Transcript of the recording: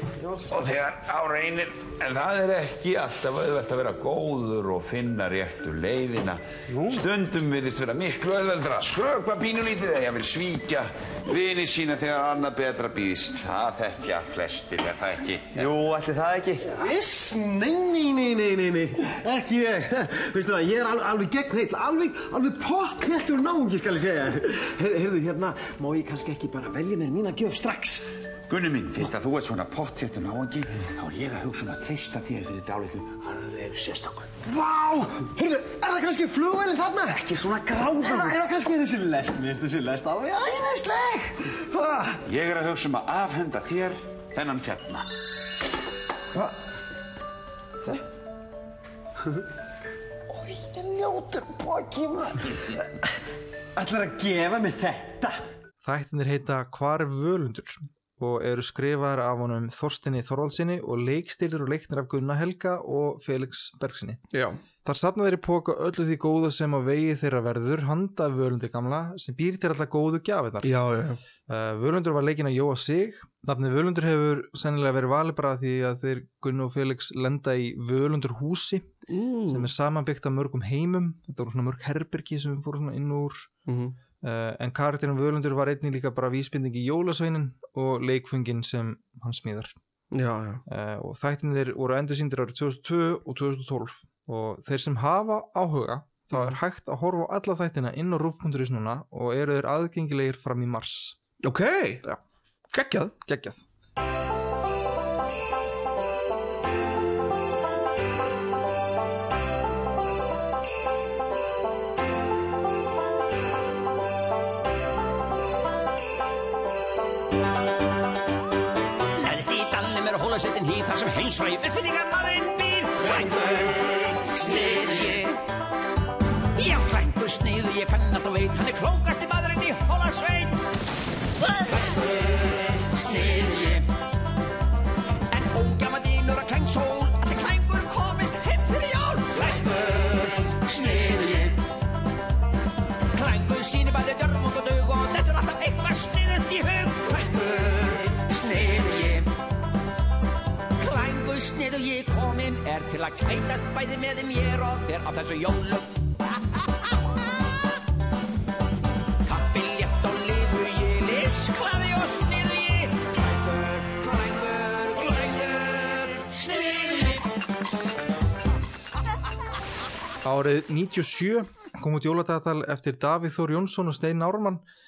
og þegar á reynir en það er ekki alltaf auðvelt að vera góður og finna réttu leiðina Jú. stundum virðist vera miklu auðveldra að skrökva pínulítið eða ég vil svíkja vini sína þegar annað betra býðist það þekkja flestir er það ekki Jú, ætli það ekki Viss, nei, nei, nei, nei, nei, nei, ekki ég. Veistu það, ég er alveg, alveg gegn heill, alveg, alveg pokknettur náungi, skal ég segja. þér. Her, heyrðu, hérna, má ég kannski ekki bara velja mér mína gjöf strax? Gunni minn, fyrst að þú ert svona pottéttur náengi þá er ég að hugsa um að treysta þér fyrir dálitum alveg sérstakku Vá, heyrðu, er það kannski flugvelin þarna? Ekki svona gráðan. Er, það- er það kannski þessi lest, mér finnst þessi lest alveg æðisleg. Ah, Ég er að hugsa um að afhenda þér þennan hérna. Hva? Ói, ég njótur pokki, maður. Ætlar að gefa mig þetta? Þættinir heita Hvar er völundur og eru skrifaðar af honum Þorstinni Þorvaldsinni og leikstýrður og leiknir af Gunna Helga og Felix Bergsinni. Já. Þar safna þeir í póka öllu því góða sem á vegi þeirra verður handa af völundi gamla sem býr til alltaf góðu gjafinnar. Já, já, já. Uh, völundur var leikinn að Jóa Sig. Nafnið Völundur hefur sennilega verið valið bara því að þeir Gunn og Felix lenda í Völundur húsi Mm, sem er samanbyggt af mörgum heimum. Þetta voru svona mörg herbergi sem við fórum svona inn úr. Mhm. Uh, en karakterinn Völundur var einnig líka bara vísbinding í Jólasveinin og leikfungin sem hann smíðar. Já, já. Uh, og þættinir voru endursýndir árið 2002 og 2012 og þeir sem hafa áhuga þá er hægt að horfa á alla þættina inn á rúf.is núna og eru þeir aðgengilegir fram í mars Ok, Já. geggjað geggjað Neðst í dalnum er hólasveitin hý þar sem heimsfræði uppfinningar maðurinn býr Klængur, sniður ég Já, klængur, sniður ég kann allt og veit Hann er klókasti maðurinn í hólasveit Klængur, sniður ég En ógjaman dýnur að klængsól Allir klængur komist heim fyrir jól Klængur, sniður ég Klængur sýnir bæði dörmung og dög Og þetta er alltaf eitthvað sniðugt í hug Klængur, sniður ég Klængur snið og ég komin er til að kætast bæði með þeim ég er og fer á þessu jólum. Kappi létt og liður ég, livsklaði og sniðu ég. Klængur, klængur, klængur, sniðu ég. Árið 97 kom út jóladagatal eftir Davíð Þór Jónsson og Stein Ármann